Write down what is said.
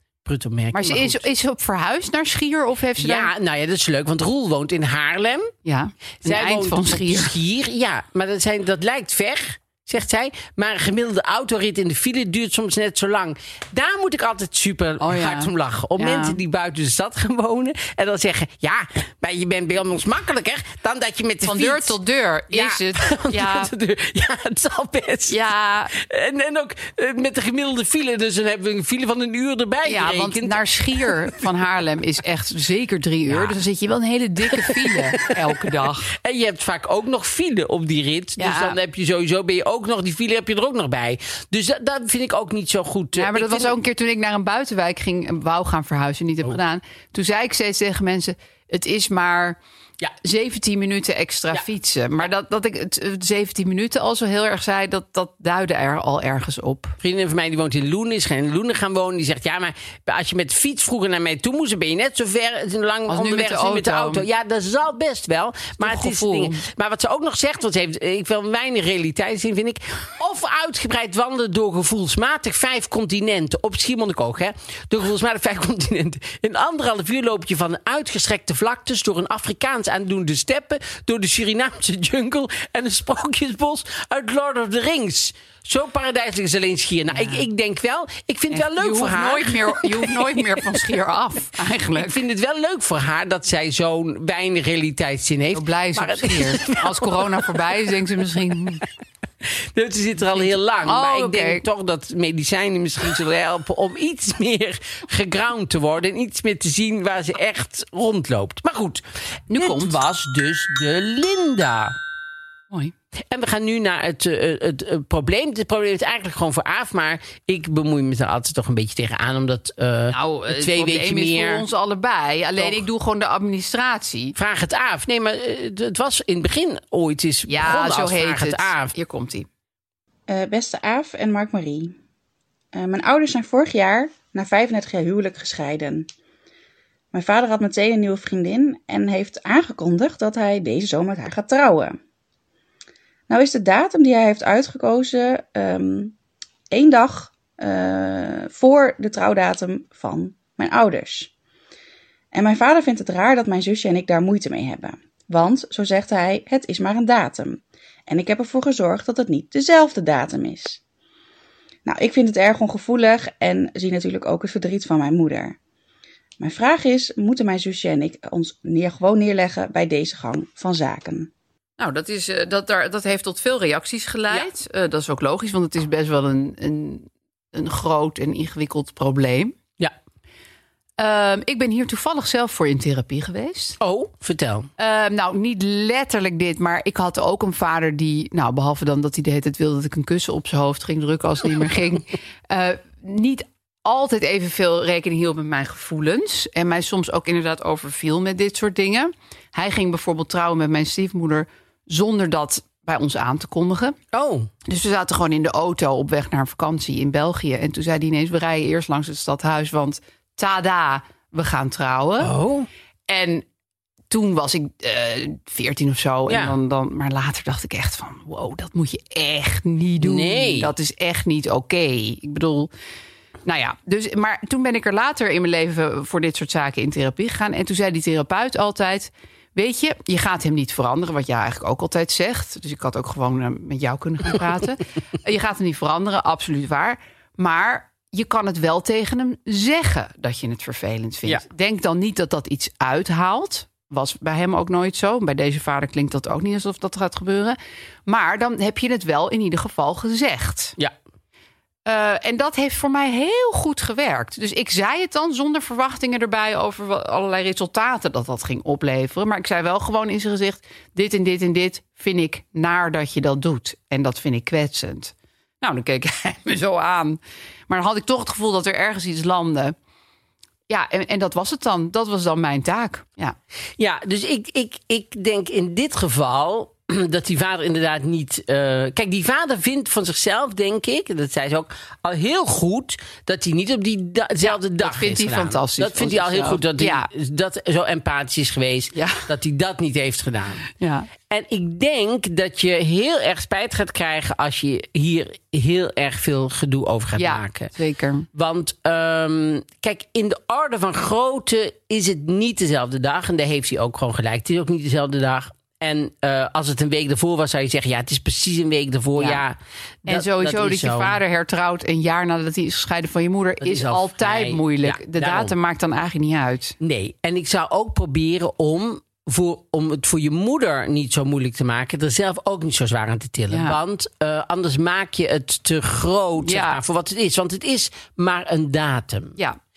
brutto merk. Maar ze is, goed. is ze op verhuisd naar Schier of heeft ze daar... Ja, nou ja, dat is leuk, want Roel woont in Haarlem. Ja, een Zij eind woont van op Schier. ja. Maar dat, zijn, dat lijkt ver, zegt zij. Maar een gemiddelde autorit in de file duurt soms net zo lang. Daar moet ik altijd super Oh ja. hard om lachen. Op Ja. mensen die buiten de stad gaan wonen. En dan zeggen, ja, maar je bent bij ons makkelijker... dan dat je met de Van fiets... deur tot deur Ja, is het. van deur Ja, tot deur. ja, het zal best. ja, En, en ook eh, met de gemiddelde file. Dus dan hebben we een file van een uur erbij ja want gerekend. naar Schier van Haarlem is echt zeker drie uur. Dus dan zit je wel een hele dikke file elke dag. En je hebt vaak ook nog file op die rit. Dus Ja. dan heb je sowieso ben je ook nog die file heb je er ook nog bij. Dus dat, dat vind ik ook niet zo goed. eh, Ja, maar Ik dat was vind- Oh. ook een keer toen ik naar een buitenwijk ging en wou gaan verhuizen, niet heb gedaan. Toen zei ik steeds tegen mensen: het is maar Ja. 17 minuten extra fietsen. Maar dat, dat ik het eh, 17 minuten al zo heel erg zei, dat, dat duidde er al ergens op. Een vriendin van mij die woont in Loenen, is gaan in Loenen gaan wonen. Die zegt, ja, maar als je met de fiets vroeger naar mij toe moest... dan ben je net zo ver zo lang met de onderweg als nu met de auto. auto. Ja, dat zal best wel. Maar, het is gevoel. dingen. maar wat ze ook nog zegt, want ze heeft eh, ik wil weinig realiteit zien, vind ik... of uitgebreid wandelen door gevoelsmatig vijf continenten. Op Schiermonnikoog, hè? Door gevoelsmatig vijf continenten. In anderhalf uur loop je van uitgestrekte vlaktes... door een Afrikaans aandoende steppen... door de Surinaamse jungle en een sprookjesbos uit Lord of the Rings... Zo paradijselijk is alleen schier. Nou, ik, ik denk wel. Ik vind het wel je leuk voor hoeft haar. Nooit meer, je hoeft nooit meer van Schier af, eigenlijk. Ik vind het wel leuk voor haar dat zij zo'n weinig realiteitszin heeft. Zo blij is op maar Schier. Als corona voorbij is, denkt ze misschien... hm, het, ze zit er al heel lang. Oh, maar ik oké. denk toch dat medicijnen misschien zullen helpen om iets meer geground te worden. En iets meer te zien waar ze echt rondloopt. Maar goed, Nu dit komt- was dus de Linda. Mooi. En we gaan nu naar het, eh, eh, het, eh, probleem. Het probleem is eigenlijk gewoon voor Aaf. Maar ik bemoei me er altijd toch een beetje tegenaan. Omdat eh, Nou, het twee probleem weken is meer... voor ons allebei. Alleen Toch. ik doe gewoon de administratie. Vraag het Aaf. Nee, maar eh, het- het was in het begin ooit eens Ja, begonnen zo als heet Vraag het. het Aaf. Hier komt hij. Eh, beste Aaf en Mark-Marie. Eh, mijn ouders zijn vorig jaar na 35 jaar huwelijk gescheiden. Mijn vader had meteen een nieuwe vriendin en heeft aangekondigd dat hij deze zomer met haar gaat trouwen. Nou is de datum die hij heeft uitgekozen ehm, één dag eh, voor de trouwdatum van mijn ouders. En mijn vader vindt het raar dat mijn zusje en ik daar moeite mee hebben. Want, zo zegt hij, het is maar een datum. En ik heb ervoor gezorgd dat het niet dezelfde datum is. Nou, ik vind het erg ongevoelig en zie natuurlijk ook het verdriet van mijn moeder. Mijn vraag is: moeten mijn zusje en ik ons neer, gewoon neerleggen bij deze gang van zaken? Nou, dat, is, eh, dat, daar, dat heeft tot veel reacties geleid. Eh, dat is ook logisch, want het is best wel een, een, een groot en ingewikkeld probleem. Ja. Ehm, ik ben hier toevallig zelf voor in therapie geweest. Oh, vertel. Ehm, nou, niet letterlijk dit, maar ik had ook een vader die, nou, behalve dan dat hij de hele tijd wilde dat ik een kussen op zijn hoofd ging drukken als het niet meer ging, eh, niet altijd evenveel rekening hield met mijn gevoelens en mij soms ook inderdaad overviel met dit soort dingen. Hij ging bijvoorbeeld trouwen met mijn stiefmoeder zonder dat bij ons aan te kondigen. Oh, Dus we zaten gewoon in de auto op weg naar een vakantie in België. En toen zei hij ineens, we rijden eerst langs het stadhuis, want tada, we gaan trouwen. oh. En toen was ik eh, veertien of zo. Ja. En dan, dan, maar later dacht ik echt van... wow, dat moet je echt niet doen. Nee. Dat is echt niet oké. Ik bedoel... Nou ja, dus, maar toen ben ik er later in mijn leven voor dit soort zaken in therapie gegaan. En toen zei die therapeut altijd... Weet je, je gaat hem niet veranderen, wat jij eigenlijk ook altijd zegt. Dus ik had ook gewoon eh, met jou kunnen gaan praten. je gaat hem niet veranderen, absoluut waar. Maar je kan het wel tegen hem zeggen dat je het vervelend vindt. Ja. Denk dan niet dat dat iets uithaalt. Was bij hem ook nooit zo. Bij deze vader klinkt dat ook niet alsof dat gaat gebeuren. Maar dan heb je het wel in ieder geval gezegd. Ja. Eh, en dat heeft voor mij heel goed gewerkt. Dus ik zei het dan zonder verwachtingen erbij over wel- allerlei resultaten dat dat ging opleveren. Maar ik zei wel gewoon in zijn gezicht: dit en dit en dit vind ik naar dat je dat doet. En dat vind ik kwetsend. Nou, dan keek hij me zo aan. Maar dan had ik toch het gevoel dat er ergens iets landde. Ja, en, en dat was het dan. Dat was dan mijn taak. Ja. Ja, dus ik, ik, ik denk in dit geval dat die vader inderdaad niet. eh, kijk, die vader vindt van zichzelf, denk ik, en dat zei ze ook, al heel goed dat hij niet op diezelfde dag. vindt heeft hij gedaan. fantastisch Dat vindt van hij al heel goed dat hij zichzelf. dat zo empathisch is geweest, Ja. dat hij dat niet heeft gedaan. ja. En ik denk dat je heel erg spijt gaat krijgen als je hier heel erg veel gedoe over gaat Ja, maken. zeker. Want ehm, kijk, in de orde van grootte is het niet dezelfde dag. En daar heeft hij ook gewoon gelijk. Het is ook niet dezelfde dag. En eh, als het een week ervoor was, zou je zeggen: ja, het is precies een week ervoor. Ja. Ja. En dat- sowieso dat dat, is je zo. vader hertrouwt een jaar nadat hij is gescheiden van je moeder, Dat is, is al altijd vrij- moeilijk. ja, de daarom. datum maakt dan eigenlijk niet uit. Nee. En ik zou ook proberen om, voor, om het voor je moeder niet zo moeilijk te maken, er zelf ook niet zo zwaar aan te tillen. Ja. Want eh, anders maak je het te groot zeg Ja. maar, voor wat het is. Want het is maar een datum. Ja,